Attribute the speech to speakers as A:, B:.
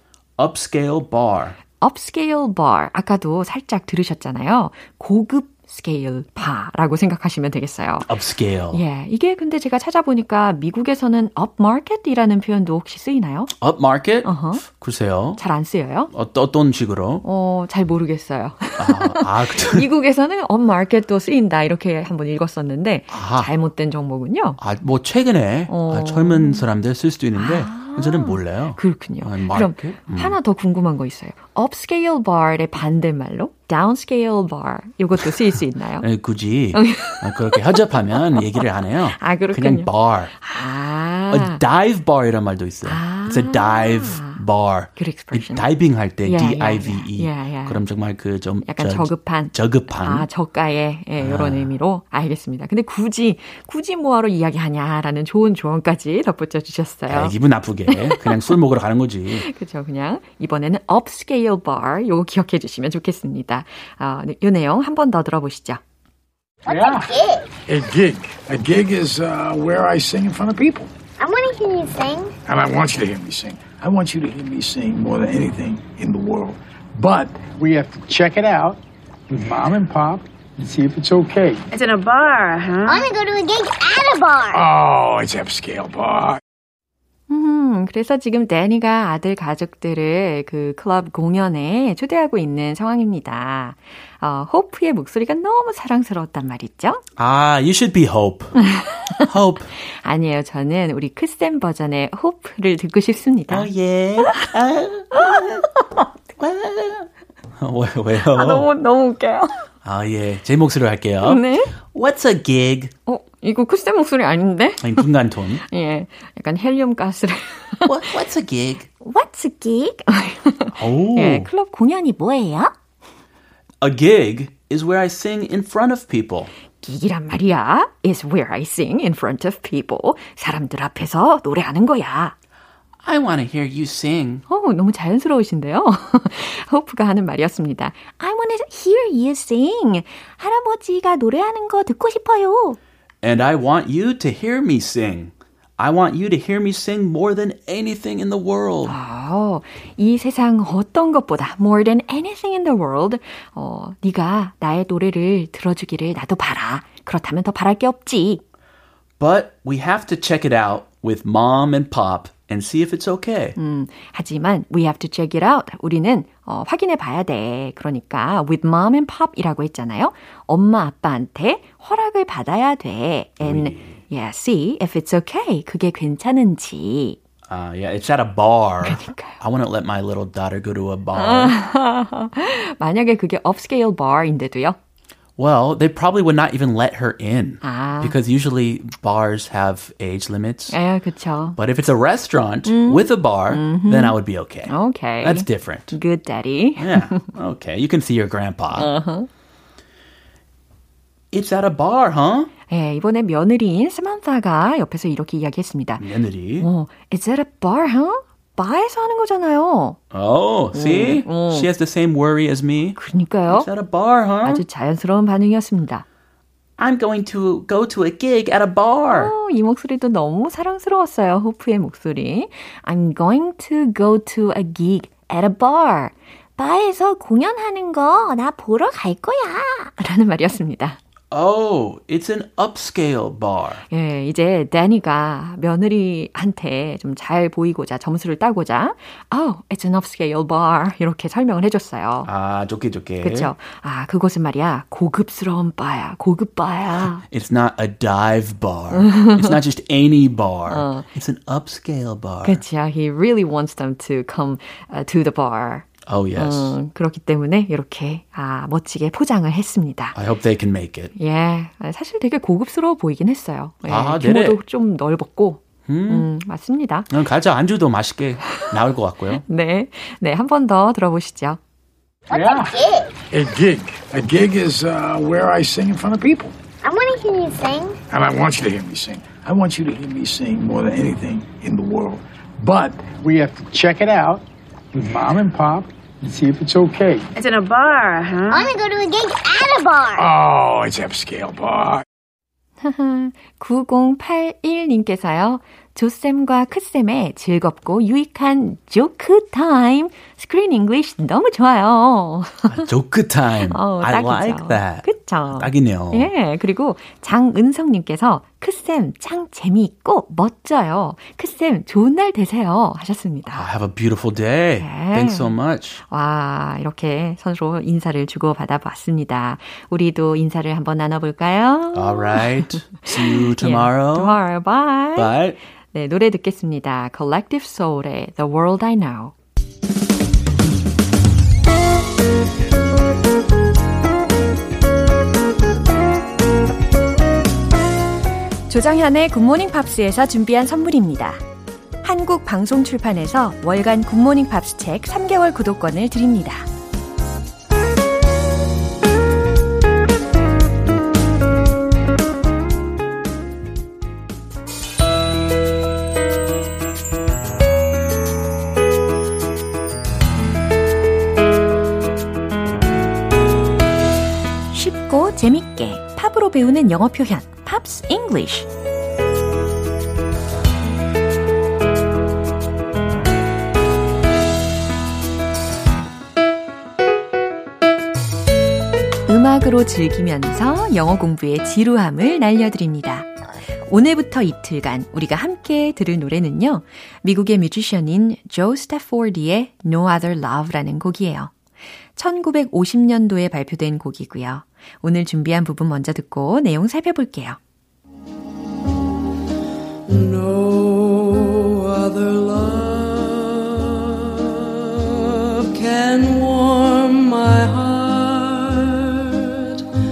A: Upscale bar.
B: upscale bar. 아까도 살짝 들으셨잖아요. 고급 스케일 바라고 생각하시면 되겠어요.
A: Upscale.
B: 예, 이게 근데 제가 찾아보니까 미국에서는 upmarket이라는 표현도 혹시 쓰이나요?
A: Upmarket?
B: 어허.
A: 글쎄요.
B: 잘 안 쓰여요?
A: 어, 어떤 식으로?
B: 어, 잘 모르겠어요.
A: 아, 아 그,
B: 미국에서는 upmarket도 쓰인다 이렇게 한번 읽었었는데
A: 아하.
B: 잘못된 정보군요.
A: 아, 뭐 최근에
B: 어.
A: 아, 젊은 사람들 쓸 수도 있는데 저는 몰라요.
B: 그렇군요.
A: 아,
B: 그럼?
A: 음.
B: 하나 더 궁금한 거 있어요. Upscale bar의 반대말로 downscale bar 이것도 쓰일 수 있나요?
A: 에, 굳이 아, 그렇게 허접하면 얘기를 안 해요.
B: 아, 그렇군요.
A: 그냥 bar.
B: 아,
A: A dive bar 이란 말도 있어요. It's a dive bar.
B: Good expression.
A: 다이빙 할때
B: Yeah, yeah,
A: D-I-V-E.
B: yeah, yeah.
A: 그럼 정말 그 좀
B: 약간 저급한.
A: 저급한.
B: 아, 저가의 예, 이런 의미로 알겠습니다. 근데 굳이 굳이 뭐하러 이야기하냐라는 좋은 조언까지 덧붙여 주셨어요.
A: 아, 기분 나쁘게 그냥 술 먹으러 가는 거지.
B: 그렇죠. 그냥 이번에는 upscale bar 요거 기억해 주시면 좋겠습니다. 어, 요 내용 들어보시죠.
C: What's a gig? A gig. A gig is uh, where I sing in front of people.
D: I want to hear you sing.
C: And I want you to hear me sing. I want you to hear me sing more than anything in the world. But we have to check it out with mom and pop and see if it's okay.
E: It's in a bar, huh?
D: I want to go to a gig at a bar.
C: Oh, it's upscale bar.
B: 음, 그래서 지금 데니가 아들 가족들을 그 클럽 공연에 초대하고 있는 상황입니다. 어, 호프의 목소리가 너무 사랑스러웠단 말이죠.
A: 아, you should be Hope. Hope.
B: 아니에요. 저는 우리 크쌤 버전의 호프를 듣고 싶습니다.
A: 예. 왜, 왜요?
B: 너무, 너무 웃겨요.
A: 아, 예. 제 목소리로 할게요.
B: 네.
A: What's a gig?
B: 어, 이거 크쌤 목소리 아닌데?
A: 아니, 중간 톤.
B: 예. 약간 헬륨 가스를.
A: What, what's a gig?
D: What's a gig?
A: 오.
B: 예, 클럽 공연이 뭐예요?
A: A gig is where I sing in front of people.
B: 기기란 말이야. is where I sing in front of people. 사람들 앞에서 노래하는 거야.
A: I want to hear you sing.
B: 오, 너무 자연스러우신데요. Hope가 하는 말이었습니다. I want to hear you sing. 할아버지가 노래하는 거 듣고 싶어요.
A: And I want you to hear me sing. I want you to hear me sing more than anything in the world.
B: 아, 이 세상 어떤 것보다 more than anything in the world. 어, 네가 나의 노래를 들어주기를 나도 바라. 그렇다면 더 바랄 게 없지.
A: But we have to check it out with mom and pop and see if it's okay.
B: 음, 하지만 we have to check it out. 우리는 어, 확인해 봐야 돼. 그러니까 with mom and pop이라고 했잖아요. 엄마 아빠한테 허락을 받아야 돼. And we... yeah, see if it's okay. 그게 괜찮은지.
A: Uh, yeah, it's at a bar.
B: 그러니까요.
A: I wouldn't let my little daughter go to a bar.
B: 만약에 그게 upscale bar인데도요.
A: Well, they probably would not even let her in
B: ah.
A: because usually bars have age limits.
B: 아, 그렇죠.
A: But if it's a restaurant mm. with a bar, mm-hmm. then I would be okay.
B: Okay.
A: That's different.
B: Good daddy.
A: yeah. Okay. You can see your grandpa. Uh-huh. It's at a bar, huh?
B: 예, 이번에 며느리인 스만타가 옆에서 이렇게 이야기했습니다.
A: 며느리.
B: 어, is that a bar, huh? 바에서 하는 거잖아요.
A: Oh, see? She has the same worry as me.
B: 그러니까요.
A: It's at a bar, huh?
B: 아주 자연스러운 반응이었습니다.
A: I'm going to go to a gig at a bar.
B: 어, 이 목소리도 너무 사랑스러웠어요. 호프의 목소리. I'm going to go to a gig at a bar. 바에서 공연하는 거 나 보러 갈 거야. 라는 말이었습니다.
A: Oh, it's an upscale bar.
B: 예, 이제 데니가 며느리한테 좀 잘 보이고자 점수를 따고자 Oh, it's an upscale bar 이렇게 설명을 해줬어요.
A: 아, 좋게 좋게.
B: 그렇죠. 아, 그곳은 말이야 고급스러운 바야, 고급 바야.
A: It's not a dive bar. it's not just any bar. It's an upscale bar.
B: 그렇죠. He really wants them to come uh, to the bar.
A: Oh, yes.
B: 음, 그렇기 때문에 이렇게 아, 멋지게 포장을 했습니다.
A: I hope they can make it.
B: 예, 사실 되게 고급스러워 보이긴 했어요. 예,
A: 아,
B: 규모도
A: 네네.
B: 좀 넓었고, 음, 맞습니다.
A: 그럼 가자. 안주도 맛있게 나올 것 같고요.
B: 네, 네, 한 번 더 들어보시죠.
C: yeah. A gig. A gig is uh, where I sing in front of people.
D: I want to hear you sing.
C: And I want you to hear me sing. I want you to hear me sing more than anything in the world. But we have to check it out with mom and pop and see if it's okay.
E: It's in a bar, huh?
D: I want to go to a gig at a bar.
C: Oh, it's upscale bar.
B: 9081님께서요. 조쌤과 크쌤의 즐겁고 유익한 조크 타임 스크린 잉글리시 너무 좋아요.
A: 조크 타임.
B: 어,
A: I
B: 딱이죠.
A: like that.
B: 그쵸.
A: 딱이네요.
B: 예, 그리고 장은성님께서 크쌤 짱 재미있고 멋져요. 크쌤 좋은 날 되세요. 하셨습니다.
A: Have a beautiful day.
B: 네.
A: Thanks so much.
B: 와, 이렇게 서로 인사를 주고 받아봤습니다. 우리도 인사를 한번 나눠볼까요?
A: All right. See you tomorrow.
B: Yeah, tomorrow. Bye.
A: Bye.
B: 네, 노래 듣겠습니다. Collective Soul의 The World I Know. 조장현의 굿모닝 팝스에서 준비한 선물입니다. 한국 방송 출판에서 월간 굿모닝 팝스 책 3개월 구독권을 드립니다. 쉽고 재밌게 팝으로 배우는 영어 표현 팝스 잉글리쉬 음악으로 즐기면서 영어 공부의 지루함을 날려드립니다. 오늘부터 이틀간 우리가 함께 들을 노래는요. 미국의 뮤지션인 조 스태포드의 No Other Love라는 곡이에요. 1950년도에 발표된 곡이고요. 오늘 준비한 부분 먼저 듣고 내용 살펴볼게요.
F: Other love can